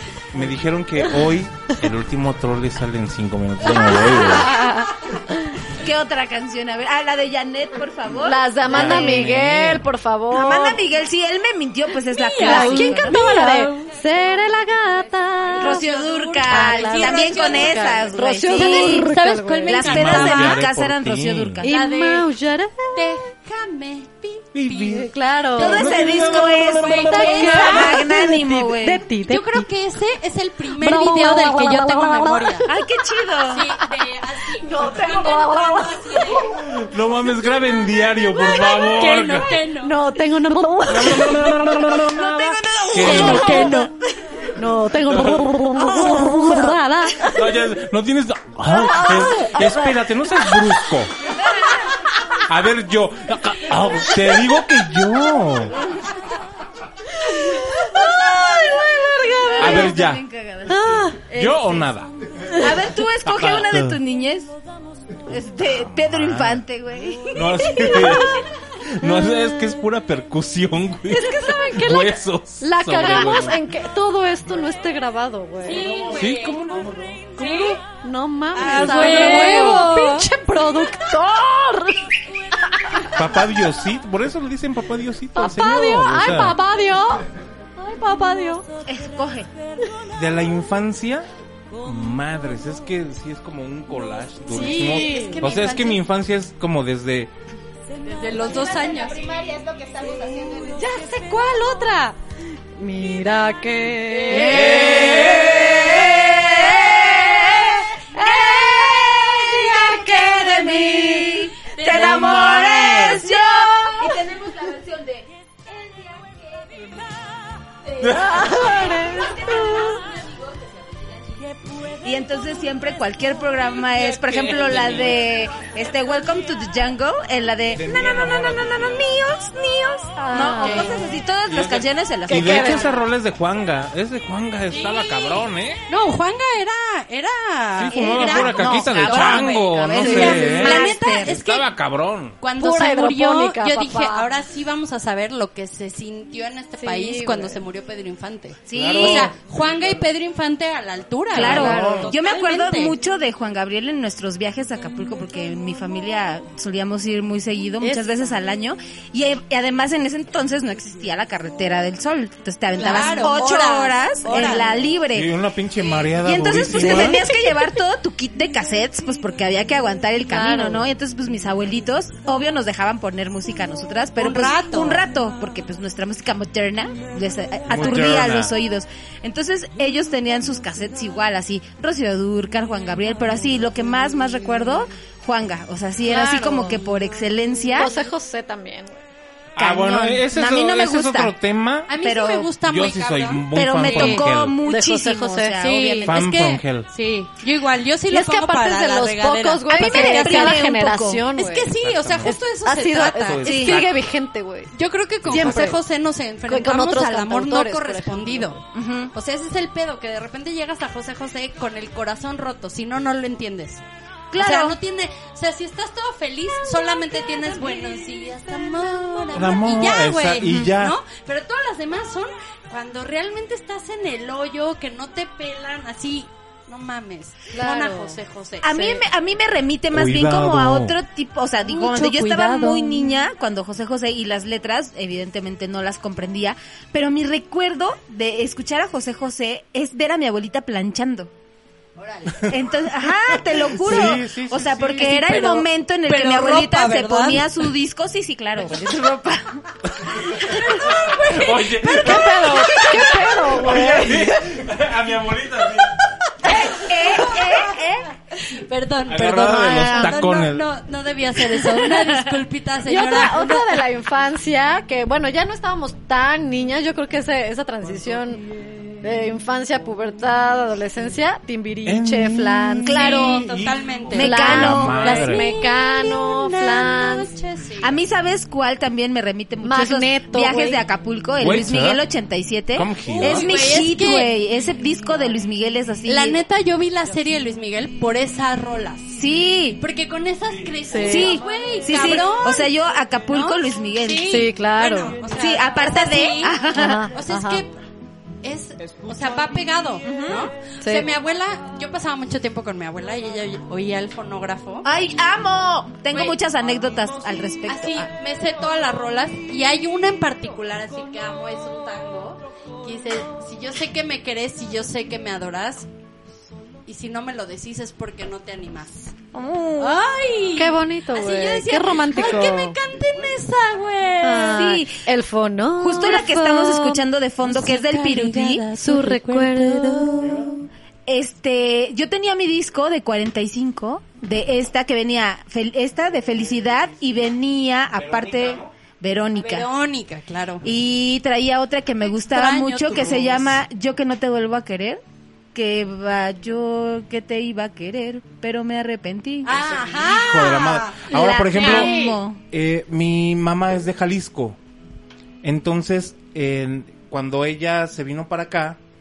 me dijeron que hoy el último troll sale en cinco minutos. Yo me voy, güey. ¿Qué otra canción? A ver, ah, la de Janet, por favor. Las de Amanda Ay, Miguel, por favor. Amanda Miguel, sí, él me mintió, pues es la Mira, clásica. ¿Quién ¿no? cantaba la de Seré la gata? Rocío Ah, Durcal, la- también Rocío con Dúrcal. esas, güey. Rocío Sí. ¿Sabes, Durcal, ¿sabes cuál me güey. Las encantaba? pedas de mi Maullaré casa por eran ti. Rocío Durcal. Y La de- maullaré. Déjame Vivir. vivir. Claro. Todo ese disco es Claro. magnánimo, güey. De ti, de Yo ti. creo que ese es el primer video del que yo tengo memoria. Ay, qué chido. Sí, de así. No tengo- así de- No mames, graben diario, por favor. Que no, que no. No tengo no. No tengo Que no. Que no. No tengo nada. No, ya, no tienes. Ah, es- espérate, no seas brusco. A ver, yo. Ah, te digo que yo. A ver, ya. Ah, ¿Yo Este. o nada? A ver, tú escoge una de tus niñez. Este, Pedro Infante, güey. No, es que, no, es que es pura percusión, güey. Es que ¿saben qué? La- Huesos. La sobre cagamos huesos. en que todo esto no esté grabado, güey. Sí, ¿cómo no? No mames. Ah, a güey. huevo. Pinche productor. Papá Diosito. Por eso le dicen papá Diosito. al Papá señor, Dios. Ah, o Ay, sea, papá Dios. Ay, papá Dios. Escoge. De la infancia. Madres, es que sí es como un collage durísimo. es que o mi sea, es que infancia- mi infancia es como desde Desde los dos años. Ya sé cuál otra. Mira que. Ella que de mí te enamores yo. Y tenemos la versión de Y entonces siempre cualquier programa es, por ejemplo, la de este Welcome to the Jungle, eh, la de no no no no no no no no, míos míos, no Ah, o cosas así, todas las canciones se las Y de hecho ese rol es de Juanga. Es de Juanga, estaba cabrón, ¿eh? No, Juanga era, era. Sí, fumaba era- pura caquita de cabrón, chango, güey, no cabrón. sé, La ¿eh? neta es que Estaba cabrón. cuando Pura se murió, yo hidropónica, dije, papá. ahora sí vamos a saber lo que se sintió en este Sí, país güey. cuando se murió Pedro Infante. Sí. Claro. O sea, Juanga y Pedro Infante a la altura. Claro, güey, yo me acuerdo totalmente. mucho de Juan Gabriel en nuestros viajes a Acapulco porque en mi familia solíamos ir muy seguido, muchas Es- veces al año y, eh, y además en ese entonces no existía la carretera del sol, entonces te aventabas Claro, ocho horas, horas, en la horas. libre. Y una pinche mareada Y entonces pues te durísima. tenías que llevar todo tu kit de cassettes, pues porque había que aguantar el camino, Claro. ¿no? Y entonces pues mis abuelitos, obvio nos dejaban poner música a nosotras, pero Un pues rato. un rato, porque pues nuestra música moderna les eh, Moderna. aturdía los oídos. Entonces ellos tenían sus cassettes igual, así, Rocío bifurcar Juan Gabriel, pero así, lo que más, más recuerdo, Juanga. O sea, sí, era así Claro. como que por excelencia. José José también. güey. Ah, bueno, cañón. ese es, A mí no me ese es gusta. otro tema. A mí Pero sí me gusta Yo muy sí soy cabrón. muy pero fan me por tocó Ángel. muchísimo. De José José, o sea, sí. obviamente. Fan es que, from hell. Sí, yo igual, yo sí Y lo es que pongo aparte es para de la los regadera. pocos, güey, A mí me que pertenece a la deprime un poco. generación, Es güey. que sí, o sea, justo de eso ha se sido, trata. eso es. Sí. sigue vigente, güey. Yo creo que con Siempre. José José nos enfrentamos otros al amor no cantautores, por correspondido. Ujú. O sea, ese es el pedo, que de repente llegas a José José con el corazón roto, si no, no lo entiendes. Claro. O sea, no tiene, o sea, si estás todo feliz, solamente tienes buenos días, amor, amor, Amor, y ya, esa- güey, y ya. ¿no? Pero todas las demás son cuando realmente estás en el hoyo, que no te pelan, así, no mames. Pon a Claro. José José. A mí, me, a mí me remite más bien Cuidado. como a otro tipo, o sea, digo, Mucho cuando yo estaba cuidado. muy niña, cuando José José y las letras, evidentemente no las comprendía, pero mi recuerdo de escuchar a José José es ver a mi abuelita planchando. Entonces, ajá, te lo juro. Sí, sí, sí, o sea, sí. porque Sí, era pero- el momento en el que pero mi abuelita ropa, se ¿verdad? ponía su disco, sí, sí, claro, güey, su ropa. Oye, ¿Qué pedo? ¿Qué pedo, güey? a mi abuelita. sí. Eh, eh, eh. Perdón, Agarrada perdón. de los Ah, tacones. No, no, no debía hacer eso. Una disculpita, Y señora. otra, otra de la infancia, que bueno, ya no estábamos tan niñas, yo creo que ese- esa transición de infancia, pubertad, adolescencia, timbiriche, En- flan, Claro, Sí. totalmente. flan, Mecano. La las madre. mecano, flan. A mí, ¿sabes cuál también me remite mucho? Esos Magneto, viajes güey. de Acapulco, el Güey, Luis ¿será? Miguel 87. ¿Cómo que Es no? mi Güey, es hit, que- güey. Ese disco de Luis Miguel es así. La neta, yo vi la serie de Luis Miguel por esas rolas. Sí. Porque con esas creces. Sí, güey, sí, sí. cabrón. O sea, yo Acapulco, ¿No? Luis Miguel. Sí, claro. Bueno, o sea, Sí, aparte o sea, de- sí. Ajá. o sea, es Ajá. que es, o sea, va pegado, ¿no? O sea, Sí. mi abuela, yo pasaba mucho tiempo con mi abuela y ella oía el fonógrafo. ¡Ay, amo! Tengo Güey. muchas anécdotas al respecto. Así, Ah. me sé todas las rolas y hay una en particular así que amo, es un tango. que dice, si yo sé que me querés, si yo sé que me adorás, y si no me lo decís es porque no te animás. Oh. ¡Ay! Qué bonito, Así yo güey. decía, Qué romántico. ¡Ay, que me canten esa, güey! Ay, Sí. Ah, El fono. Justo la que estamos escuchando de fondo, que es del Pirulí. Su recuerdo. Este, yo tenía mi disco de 45 de esta que venía fel- esta de felicidad y venía aparte Verónica. Verónica, claro. Y traía otra que me gustaba Extraño mucho tu que se voz. llama Yo que no te vuelvo a querer, que va yo que te iba a querer, pero me arrepentí. Ah. Hijo de la madre. Ajá. Ahora, La por ejemplo, amo. eh, mi mamá es de Jalisco. Entonces, en- cuando ella se vino para acá,